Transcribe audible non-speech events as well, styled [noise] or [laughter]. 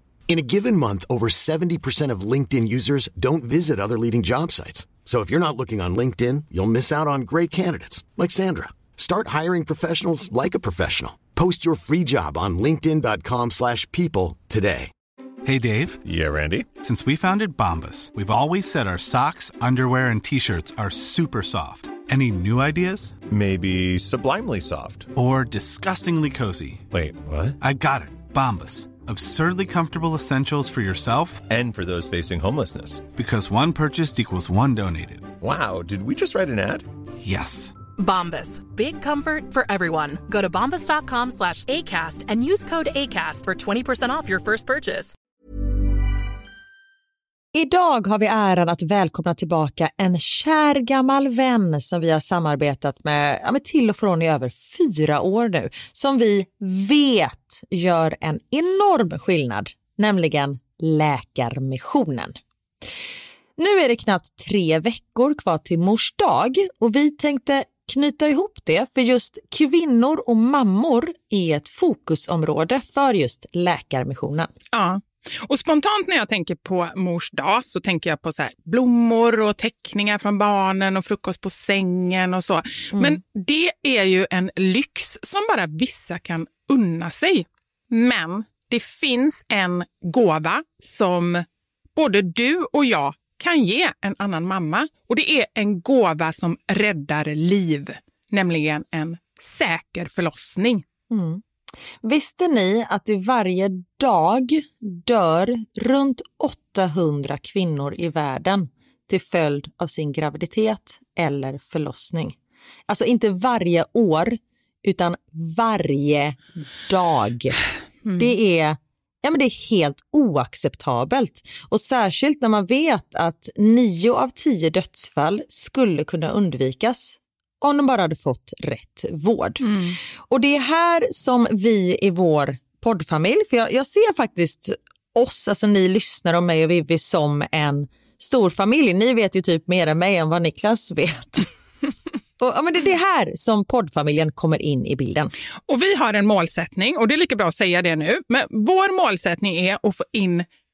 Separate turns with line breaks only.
In a given month, over 70% of LinkedIn users don't visit other leading job sites. So if you're not looking on LinkedIn, you'll miss out on great candidates like Sandra. Start hiring professionals like a professional. Post your free job on linkedin.com/people slash people today.
Hey Dave.
Yeah, Randy.
Since we founded Bombus, we've always said our socks, underwear and t-shirts are super soft. Any new ideas?
Maybe sublimely soft.
Or disgustingly cozy.
Wait, what?
I got it. Bombus. Absurdly comfortable essentials for yourself
And for those facing homelessness.
because one purchased equals one donated.
Wow, did we just write an ad?
Yes.
Bombas. Big comfort for everyone. Go to bombas.com slash ACAST and use code ACAST for 20% off your first purchase.
Idag har vi äran att välkomna tillbaka en kär gammal vän som vi har samarbetat med, ja, med till och från i över fyra år nu, som vi vet gör en enorm skillnad, nämligen Läkarmissionen. Nu är det knappt tre veckor kvar till mors dag och vi tänkte knyta ihop det för just kvinnor och mammor är ett fokusområde för just Läkarmissionen.
Ja. Och spontant när jag tänker på mors dag så tänker jag på så här, blommor och teckningar från barnen och frukost på sängen och så. Men det är ju en lyx som bara vissa kan unna sig. Men det finns en gåva som både du och jag kan ge en annan mamma. Och det är en gåva som räddar liv, nämligen en säker förlossning.
Visste ni att det varje dag dör runt 800 kvinnor i världen till följd av sin graviditet eller förlossning? Alltså inte varje år, utan varje dag. Det är Ja, men det är helt oacceptabelt. Och särskilt när man vet att nio av tio dödsfall skulle kunna undvikas om de bara hade fått rätt vård. Och det är här som vi i vår poddfamilj, för jag, jag ser faktiskt oss, alltså ni lyssnare och mig och Vivi som en stor familj. Ni vet ju typ mer än mig än vad Niklas vet. [laughs] och, ja, men det är det här som poddfamiljen kommer in i bilden.
Och vi har en målsättning, och det är lika bra att säga det nu, men vår målsättning är att få in